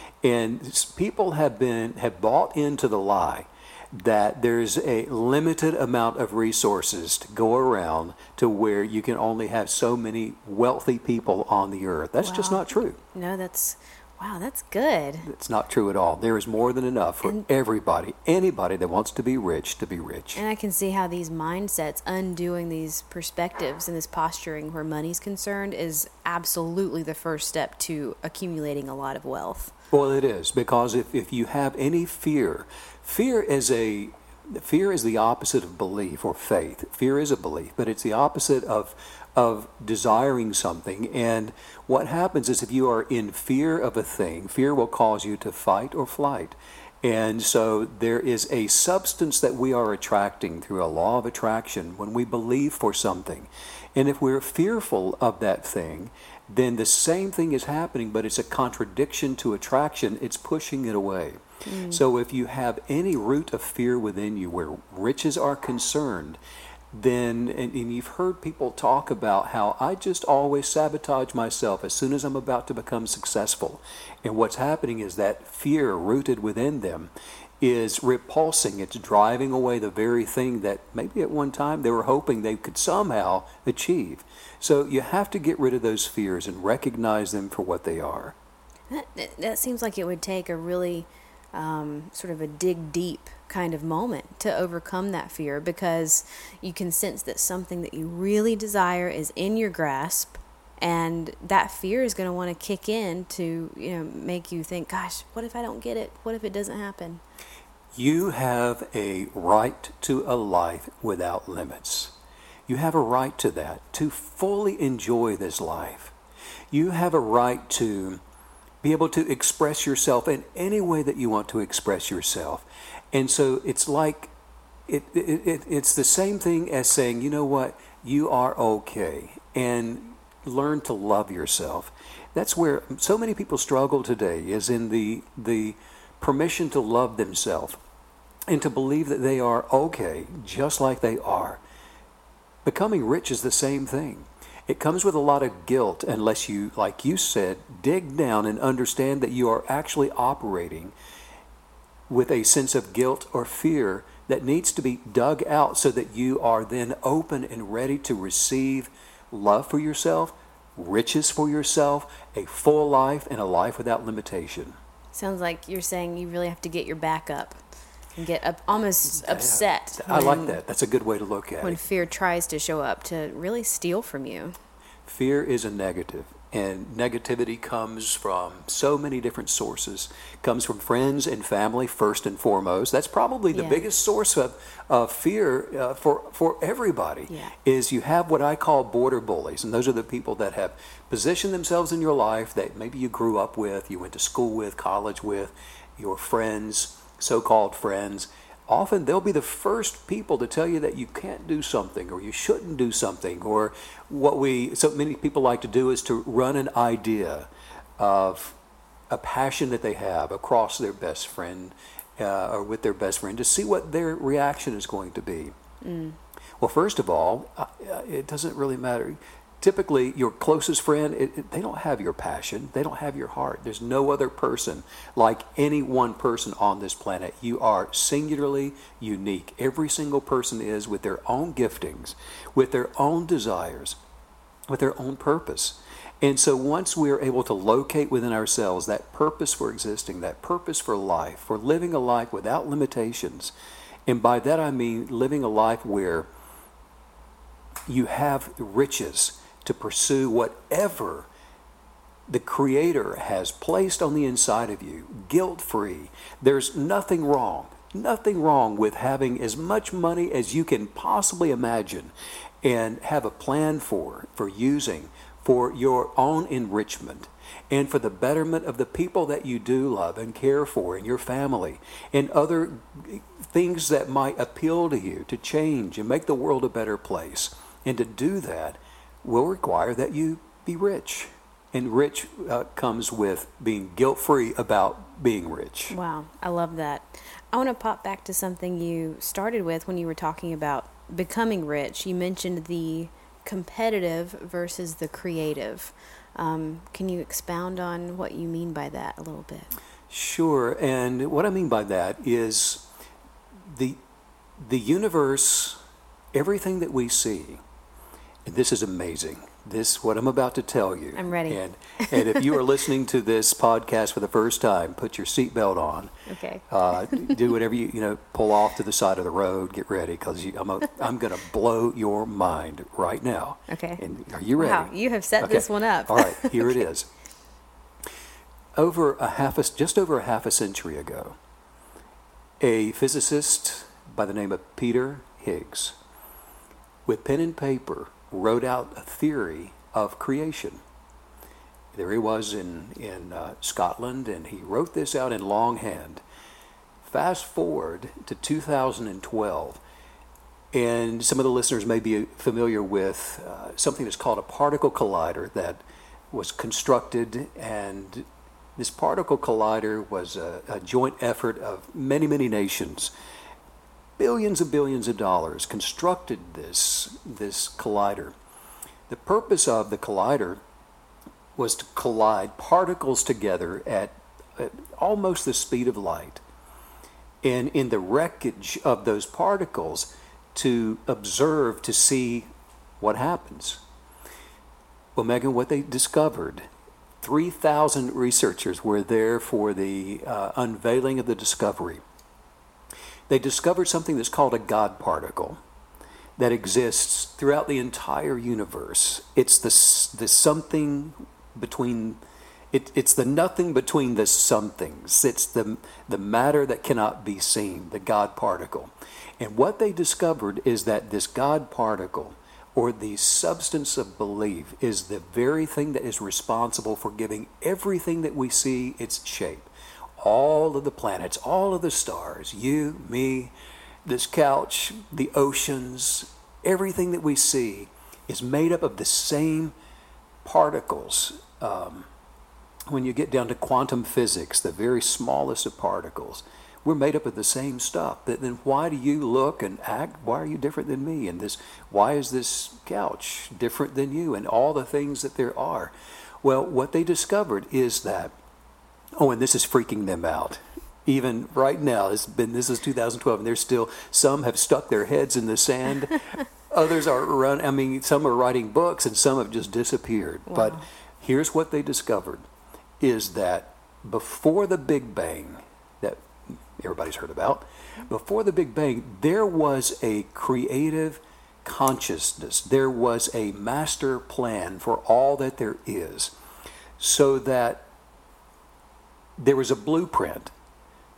And people have been have bought into the lie that there's a limited amount of resources to go around to where you can only have so many wealthy people on the earth. That's just not true. No, that's wow, that's good. It's not true at all. There is more than enough for And- everybody, anybody that wants to be rich, to be rich. And I can see how these mindsets, undoing these perspectives and this posturing where money's concerned, is absolutely the first step to accumulating a lot of wealth. Well, it is because if, if you have any fear, fear is a fear is the opposite of belief or faith. Fear is a belief, but it's the opposite of of desiring something. And what happens is if you are in fear of a thing, fear will cause you to fight or flight. And so there is a substance that we are attracting through a law of attraction when we believe for something. And if we're fearful of that thing, then the same thing is happening, but it's a contradiction to attraction. It's pushing it away. Hmm. So if you have any root of fear within you where riches are concerned, then, and, and you've heard people talk about how I just always sabotage myself as soon as I'm about to become successful. And what's happening is that fear rooted within them is repulsing. It's driving away the very thing that maybe at one time they were hoping they could somehow achieve. So you have to get rid of those fears and recognize them for what they are. That, that- that seems like it would take a really um, sort of a dig deep kind of moment to overcome that fear because you can sense that something that you really desire is in your grasp and that fear is going to want to kick in to you know make you think gosh what if i don't get it what if it doesn't happen You have a right to a life without limits. You have a right to that, to fully enjoy this life. You have a right to be able to express yourself in any way that you want to express yourself. And so it's like, it, it, it, it's the same thing as saying, you know what, you are okay. And learn to love yourself. That's where so many people struggle today, is in the, the permission to love themselves and to believe that they are okay just like they are. Becoming rich is the same thing. It comes with a lot of guilt unless you, like you said, dig down and understand that you are actually operating with a sense of guilt or fear that needs to be dug out so that you are then open and ready to receive love for yourself, riches for yourself, a full life, and a life without limitation. sounds like you're saying you really have to get your back up and get up almost upset I like that. That's a good way to look at when it. When fear tries to show up to really steal from you Fear is a negative, and negativity comes from so many different sources. comes from friends and family first and foremost. That's probably the Yeah. biggest source of, of fear uh, for for everybody. Yeah. Is you have what I call border bullies, and those are the people that have positioned themselves in your life that maybe you grew up with, you went to school with, college with, your friends, so-called friends. Often they'll be the first people to tell you that you can't do something or you shouldn't do something or what we so many people like to do is to run an idea of a passion that they have across their best friend uh, or with their best friend to see what their reaction is going to be. Well, first of all, uh, it doesn't really matter. Typically, your closest friend, it, it- they don't have your passion. They don't have your heart. There's no other person like any one person on this planet. You are singularly unique. Every single person is with their own giftings, with their own desires, with their own purpose. And so once we're able to locate within ourselves that purpose for existing, that purpose for life, for living a life without limitations, and by that I mean living a life where you have riches to pursue whatever the Creator has placed on the inside of you, guilt free. There's nothing wrong, nothing wrong with having as much money as you can possibly imagine and have a plan for, for using for your own enrichment and for the betterment of the people that you do love and care for in your family and other things that might appeal to you to change and make the world a better place. And to do that will require that you be rich. And rich uh, comes with being guilt free about being rich. Wow, I love that. I want to pop back to something you started with when you were talking about becoming rich. You mentioned the competitive versus the creative. Um, can you expound on what you mean by that a little bit? Sure. And what I mean by that is the the universe, everything that we see, this is amazing. This what I'm about to tell you. I'm ready. And and if you are listening to this podcast for the first time, put your seatbelt on. Okay. Uh, do whatever you you know. Pull off to the side of the road. Get ready because I'm a, I'm going to blow your mind right now. Okay. And are you ready? Wow, you have set Okay. this one up. All right, here it is. Over a half a, just over a half a century ago, a physicist by the name of Peter Higgs, with pen and paper, wrote out a theory of creation. There he was in in uh, Scotland, and he wrote this out in longhand. Fast forward to 2012, and some of the listeners may be familiar with uh, something that's called a particle collider that was constructed, and this particle collider was a, a joint effort of many, many nations. Billions and billions of dollars constructed this, this collider. The purpose of the collider was to collide particles together at, at almost the speed of light and in the wreckage of those particles to observe to see what happens. Well, Megan, what they discovered 3,000 researchers were there for the uh, unveiling of the discovery. They discovered something that's called a God particle that exists throughout the entire universe. It's the, the something between it, it's the nothing between the somethings. It's the, the matter that cannot be seen, the God particle. And what they discovered is that this God particle, or the substance of belief, is the very thing that is responsible for giving everything that we see its shape. All of the planets, all of the stars, you, me, this couch, the oceans, everything that we see is made up of the same particles. Um, when you get down to quantum physics, the very smallest of particles, we're made up of the same stuff. Then why do you look and act? Why are you different than me? And this, why is this couch different than you? And all the things that there are. Well, what they discovered is that, oh, and this is freaking them out. Even right now, it's been this is 2012, and there's still some have stuck their heads in the sand. Others are run. I mean, some are writing books, and some have just disappeared. But here's what they discovered: is that before the Big Bang, that everybody's heard about, before the Big Bang, there was a creative consciousness. There was a master plan for all that there is, so that there was a blueprint